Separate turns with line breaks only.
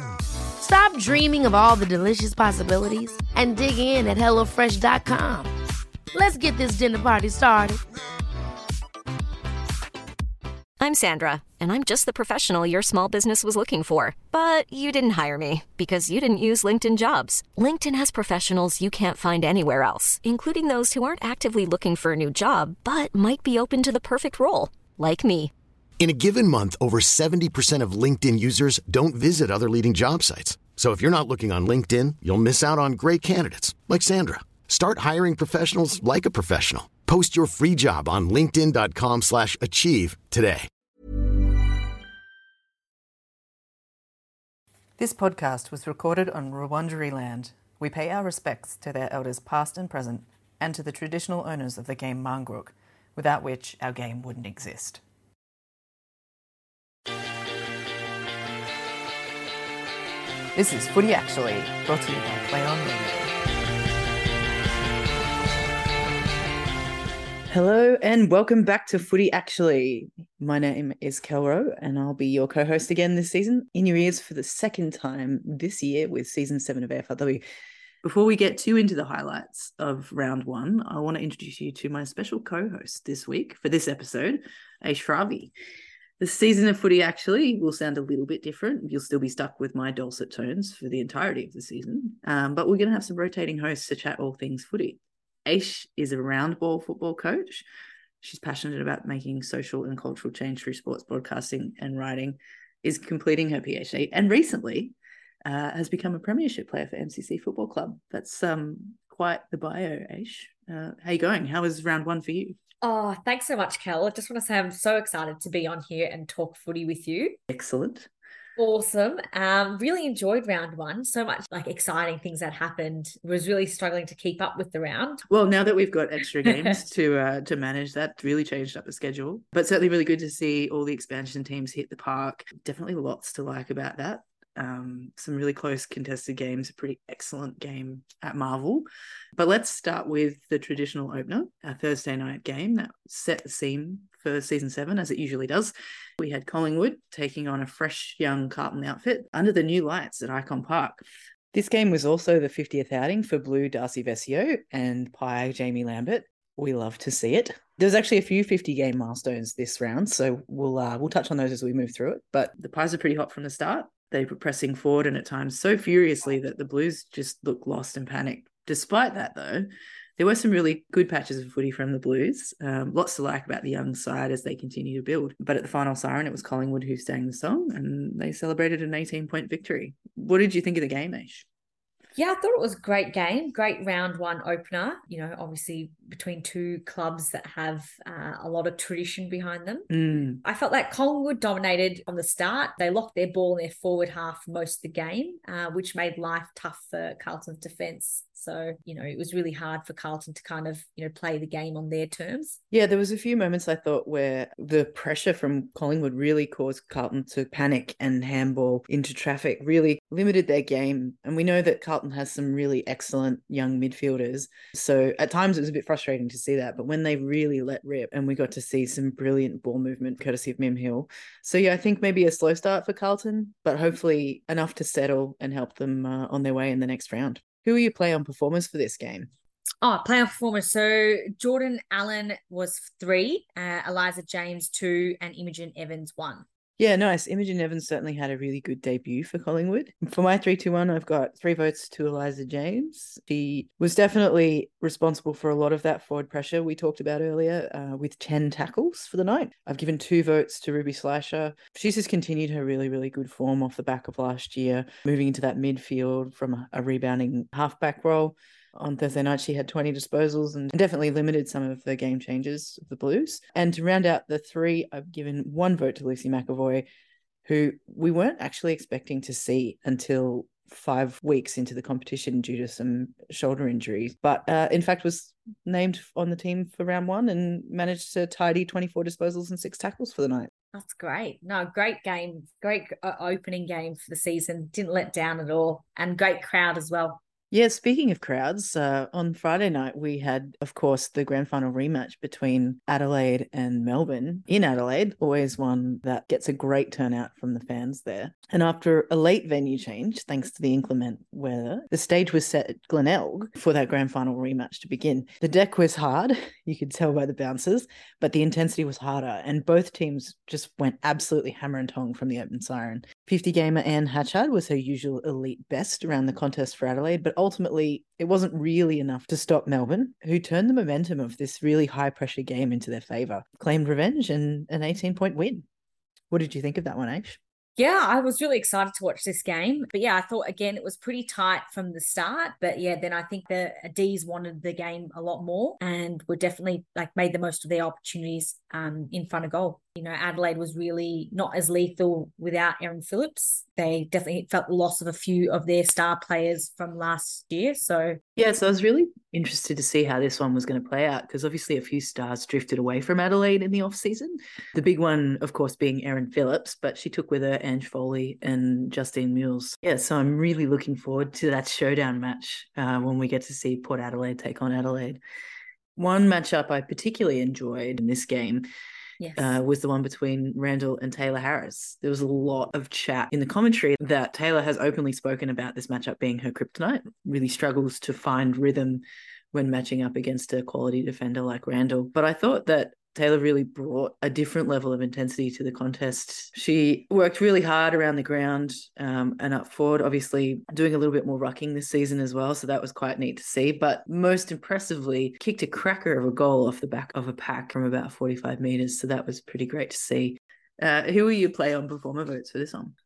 Stop dreaming of all the delicious possibilities and dig in at HelloFresh.com. Let's get this dinner party started.
I'm Sandra, and I'm just the professional your small business was looking for. But you didn't hire me because you didn't use LinkedIn jobs. LinkedIn has professionals you can't find anywhere else, including those who aren't actively looking for a new job but might be open to the perfect role, like me.
In a given month, over 70% of LinkedIn users don't visit other leading job sites. So if you're not looking on LinkedIn, you'll miss out on great candidates like Sandra. Start hiring professionals like a professional. Post your free job on linkedin.com/achieve slash achieve today.
This podcast was recorded on Wurundjeri land. We pay our respects to their elders past and present and to the traditional owners of the game Marngrook, without which our game wouldn't exist. This is Footy Actually, brought to you by Play On Radio. Hello and welcome back to Footy Actually. My name is Kelro and I'll be your co-host again this season in your ears for the second time this year with season seven of AFLW. Before we get too into the highlights of round one, I want to introduce you to my special co-host this week for this episode, Aish Ravi. The season of footy actually will sound a little bit different. You'll still be stuck with my dulcet tones for the entirety of the season, um, but we're going to have some rotating hosts to chat all things footy. Aish is a round ball football coach. She's passionate about making social and cultural change through sports broadcasting and writing, is completing her PhD, and recently uh, has become a premiership player for MCC Football Club. That's um, quite the bio, Aish. Uh, how you going? How was round one for you?
Oh, thanks so much, Kel. I just want to say I'm so excited to be on here and talk footy with you.
Excellent.
Awesome. Um, really enjoyed round one. So much like exciting things that happened. Was really struggling to keep up with the round.
Well, now that we've got extra games to uh, to manage, that really changed up the schedule. But certainly really good to see all the expansion teams hit the park. Definitely lots to like about that. Um, some really close contested games, a pretty excellent game at Marvel. But let's start with the traditional opener, a Thursday night game that set the scene for season seven, as it usually does. We had Collingwood taking on a fresh young Carlton outfit under the new lights at Icon Park. This game was also the 50th outing for Blue Darcy Vescio and Pie Jaimee Lambert. We love to see it. There's actually a few 50 game milestones this round, so we'll uh, we'll touch on those as we move through it. But the Pies are pretty hot from the start. They were pressing forward and at times so furiously that the Blues just looked lost and panicked. Despite that, though, there were some really good patches of footy from the Blues. Um, lots to like about the young side as they continue to build. But at the final siren, it was Collingwood who sang the song and they celebrated an 18 point victory. What did you think of the game, Aish?
Yeah, I thought it was a great game, great round one opener. You know, obviously between two clubs that have uh, a lot of tradition behind them.
Mm.
I felt like Collingwood dominated on the start. They locked their ball in their forward half most of the game, uh, which made life tough for Carlton's defence. So, you know, it was really hard for Carlton to kind of, you know, play the game on their terms.
Yeah, there was a few moments I thought where the pressure from Collingwood really caused Carlton to panic and handball into traffic, really limited their game. And we know that Carlton has some really excellent young midfielders. So at times it was a bit frustrating to see that. But when they really let rip and we got to see some brilliant ball movement courtesy of Mim Hill. So yeah, I think maybe a slow start for Carlton, but hopefully enough to settle and help them uh, on their way in the next round. Who are your play on performers for this game?
Oh, player performers. So Jordyn Allen was three, uh, Eliza James two, and Imogen Evans one.
Yeah, nice. Imogen Evans certainly had a really good debut for Collingwood. For my 3 2 1, I've got three votes to Eliza James. She was definitely responsible for a lot of that forward pressure we talked about earlier uh, with 10 tackles for the night. I've given two votes to Ruby Schleicher. She's just continued her really, really good form off the back of last year, moving into that midfield from a rebounding halfback role on Thursday night, she had 20 disposals and definitely limited some of the game changes of the Blues. And to round out the three, I've given one vote to Lucy McEvoy, who we weren't actually expecting to see until five weeks into the competition due to some shoulder injuries. But uh, in fact, was named on the team for round one and managed to tidy 24 disposals and six tackles for the night.
That's great. No, great game. Great uh, opening game for the season. Didn't let down at all. And great crowd as well.
Yeah, speaking of crowds, uh, on Friday night we had, of course, the grand final rematch between Adelaide and Melbourne. In Adelaide, always one that gets a great turnout from the fans there. And after a late venue change, thanks to the inclement weather, the stage was set at Glenelg for that grand final rematch to begin. The deck was hard, you could tell by the bounces, but the intensity was harder, and both teams just went absolutely hammer and tong from the open siren. 50 gamer Anne Hatchard was her usual elite best around the contest for Adelaide, but ultimately it wasn't really enough to stop Melbourne, who turned the momentum of this really high pressure game into their favour, claimed revenge and an 18 point win. What did you think of that one, Aish?
Yeah, I was really excited to watch this game. But yeah, I thought again it was pretty tight from the start. But yeah, then I think the D's wanted the game a lot more and were definitely like made the most of their opportunities um, in front of goal. You know, Adelaide was really not as lethal without Erin Phillips. They definitely felt the loss of a few of their star players from last year. So,
yeah, so I was really interested to see how this one was going to play out because obviously a few stars drifted away from Adelaide in the off season. The big one, of course, being Erin Phillips, but she took with her Ange Foley and Justine Mules. Yeah, so I'm really looking forward to that showdown match uh, when we get to see Port Adelaide take on Adelaide. One matchup I particularly enjoyed in this game yes. uh, was the one between Randall and Tayla Harris. There was a lot of chat in the commentary that Tayla has openly spoken about this matchup being her kryptonite, really struggles to find rhythm when matching up against a quality defender like Randall. But I thought that Tayla really brought a different level of intensity to the contest. She worked really hard around the ground um, and up forward, obviously doing a little bit more rucking this season as well. So that was quite neat to see. But most impressively, kicked a cracker of a goal off the back of a pack from about 45 meters. So that was pretty great to see. Uh, who will you play on performer votes for this one?